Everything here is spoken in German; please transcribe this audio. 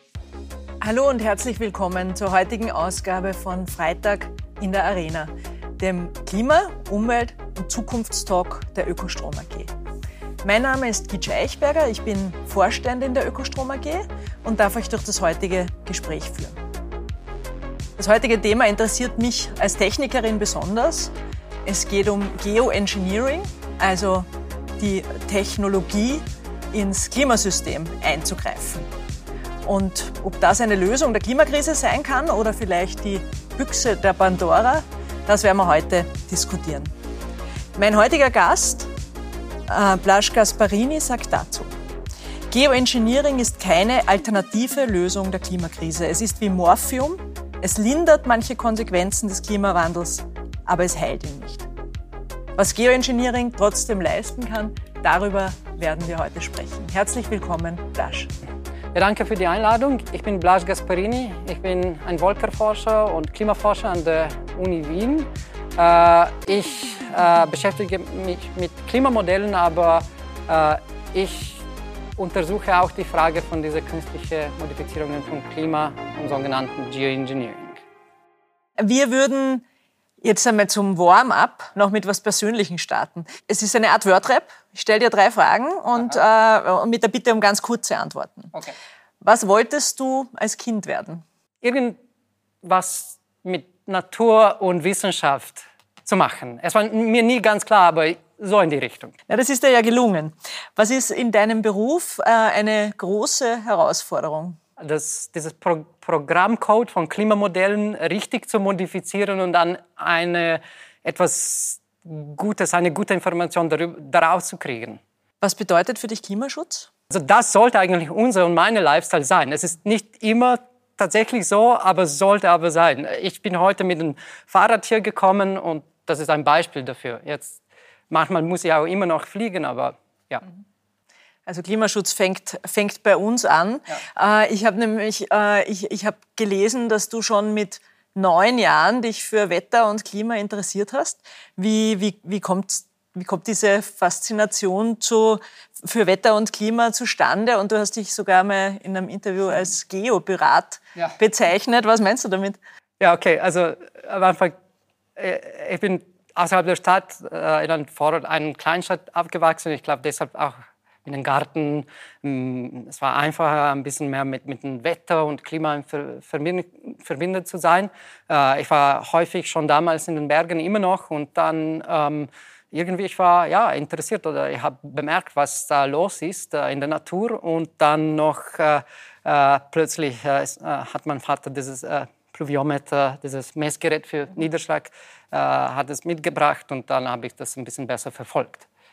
Hallo und herzlich willkommen zur heutigen Ausgabe von Freitag in der Arena, dem Klima-, Umwelt- und Zukunftstalk der Ökostrom AG. Mein Name ist Gitsch Eichberger, ich bin Vorständin der Ökostrom AG und darf euch durch das heutige Gespräch führen. Das heutige Thema interessiert mich als Technikerin besonders. Es geht um Geoengineering, also die Technologie ins Klimasystem einzugreifen. Und ob das eine Lösung der Klimakrise sein kann oder vielleicht die Büchse der Pandora, das werden wir heute diskutieren. Mein heutiger Gast, äh, Blasch Gasparini, sagt dazu. Geoengineering ist keine alternative Lösung der Klimakrise. Es ist wie Morphium. Es lindert manche Konsequenzen des Klimawandels, aber es heilt ihn nicht. Was Geoengineering trotzdem leisten kann, darüber werden wir heute sprechen. Herzlich willkommen, Blasch. Ja, danke für die Einladung. Ich bin Blaž Gasparini. Ich bin ein Wolkerforscher und Klimaforscher an der Uni Wien. Äh, ich äh, beschäftige mich mit Klimamodellen, aber äh, ich untersuche auch die Frage von dieser künstlichen Modifizierungen von Klima und sogenannten Geoengineering. Wir würden jetzt einmal zum Warm-up noch mit was Persönlichem starten. Es ist eine Art Wordrap. Ich stelle dir drei Fragen und äh, mit der Bitte um ganz kurze Antworten. Okay. Was wolltest du als Kind werden? Irgendwas mit Natur und Wissenschaft zu machen. Es war mir nie ganz klar, aber so in die Richtung. Ja, das ist dir ja gelungen. Was ist in deinem Beruf äh, eine große Herausforderung? Das, dieses Pro Programmcode von Klimamodellen richtig zu modifizieren und dann eine, etwas Gutes, eine gute Information darüber, daraus zu kriegen. Was bedeutet für dich Klimaschutz? Also das sollte eigentlich unser und meine Lifestyle sein. Es ist nicht immer tatsächlich so, aber es sollte aber sein. Ich bin heute mit dem Fahrrad hier gekommen und das ist ein Beispiel dafür. Jetzt manchmal muss ich auch immer noch fliegen, aber ja. Also Klimaschutz fängt, fängt bei uns an. Ja. Äh, ich habe nämlich äh, ich, ich hab gelesen, dass du schon mit neun Jahren dich für Wetter und Klima interessiert hast. Wie, wie, wie, kommt, wie kommt diese Faszination zu, für Wetter und Klima zustande? Und du hast dich sogar mal in einem Interview als Geopirat ja. bezeichnet. Was meinst du damit? Ja, okay. Also am Anfang, äh, ich bin außerhalb der Stadt äh, in einem Vorort, einer Kleinstadt aufgewachsen. Ich glaube deshalb auch in den Garten. Mm, es war einfacher, ein bisschen mehr mit, mit dem Wetter und Klima verbindet zu sein. Äh, ich war häufig schon damals in den Bergen immer noch und dann ähm, irgendwie ich war ja interessiert oder ich habe bemerkt, was da los ist äh, in der Natur und dann noch äh, äh plötzlich äh, äh, hat mein Vater dieses Pluviometer, dieses Messgerät für Niederschlag, hat es mitgebracht und dann habe ich das ein bisschen besser verfolgt.